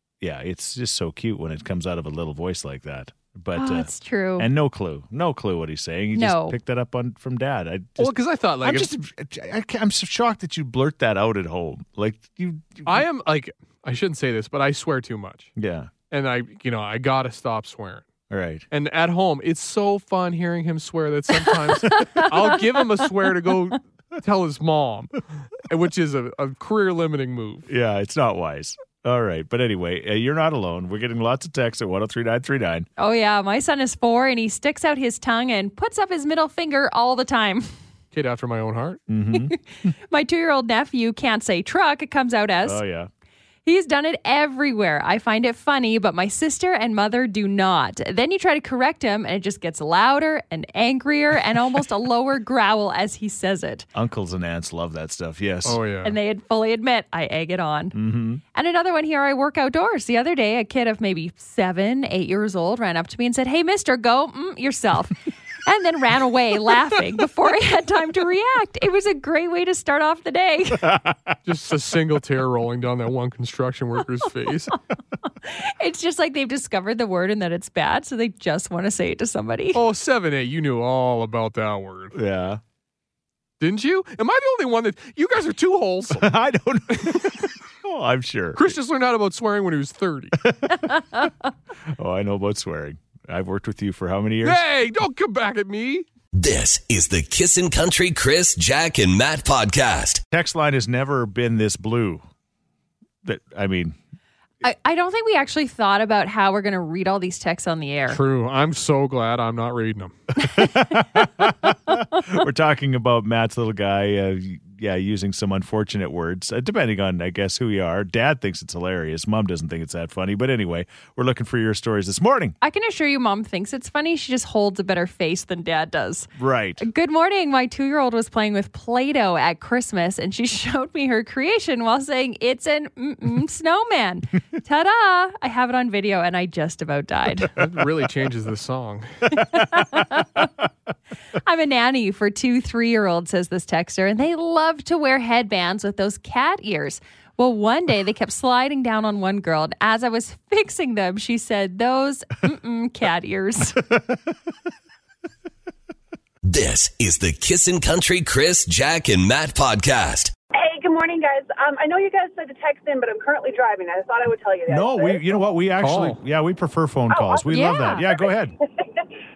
yeah, it's just so cute when it comes out of a little voice like that. But, oh, uh, it's true. and no clue, no clue what he's saying. He No. just picked that up on from dad. I just, well, because I thought like I'm if- just I, can't- I'm so shocked that you blurt that out at home. Like you, I am like I shouldn't say this, but I swear too much, yeah, and I you know I gotta stop swearing. all right. And at home, it's so fun hearing him swear that sometimes I'll give him a swear to go tell his mom, which is a, a career limiting move. Yeah, it's not wise. All right, but anyway, uh, you're not alone. We're getting lots of texts at 103939. oh, yeah. My son is four and he sticks out his tongue and puts up his middle finger all the time. Kid after my own heart. My two year old nephew can't say truck. It comes out as. Oh yeah, He's done it everywhere. I find it funny, but my sister and mother do not. Then you try to correct him, and it just gets louder and angrier and almost a lower growl as he says it. uncles and aunts love that stuff. Yes. Oh yeah. And they had fully admit I egg it on. And another one here, I work outdoors. The other day, a kid of maybe seven, eight years old ran up to me and said, Hey, mister, go mm, yourself. and then ran away laughing before I had time to react. It was a great way to start off the day. Just a single tear rolling down that one construction worker's face. it's just like they've discovered the word and that it's bad. So they just want to say it to somebody. Oh, seven eight, you knew all about that word. yeah. Didn't you? Am I the only one that you guys are too wholesome? I don't know. oh, I'm sure. Chris just learned out about swearing when he was 30. Oh, I know about swearing. I've worked with you for how many years? hey, don't come back at me. This is the Kissin' Country Chris, Jack, and Matt podcast. Text line has never been this blue. That I mean, I, I don't think we actually thought about how we're going to read all these texts on the air. True. I'm so glad I'm not reading them. we're talking about Matt's little guy. Uh, yeah, using some unfortunate words, uh, depending on I guess who you are. Dad thinks it's hilarious. Mom doesn't think it's that funny. But anyway, we're looking for your stories this morning. I can assure you, mom thinks it's funny. She just holds a better face than dad does. Right. Good morning. My two year old was playing with Play Doh at Christmas and she showed me her creation while saying, It's an mm-mm snowman. Ta da! I have it on video and I just about died. That really changes the song. I'm a nanny for two three year olds, says this texter, and they love to wear headbands with those cat ears. Well, one day they kept sliding down on one girl, and as I was fixing them, she said, Those mm-mm cat ears. This is the Kissin' Country Chris, Jack, and Matt podcast. Hey, good morning, guys. Um, I know you guys said to text in, but I'm currently driving. I thought I would tell you that. No, we. You know what? We actually. Call. Yeah, we prefer phone calls. We love Yeah. that. Yeah, go ahead.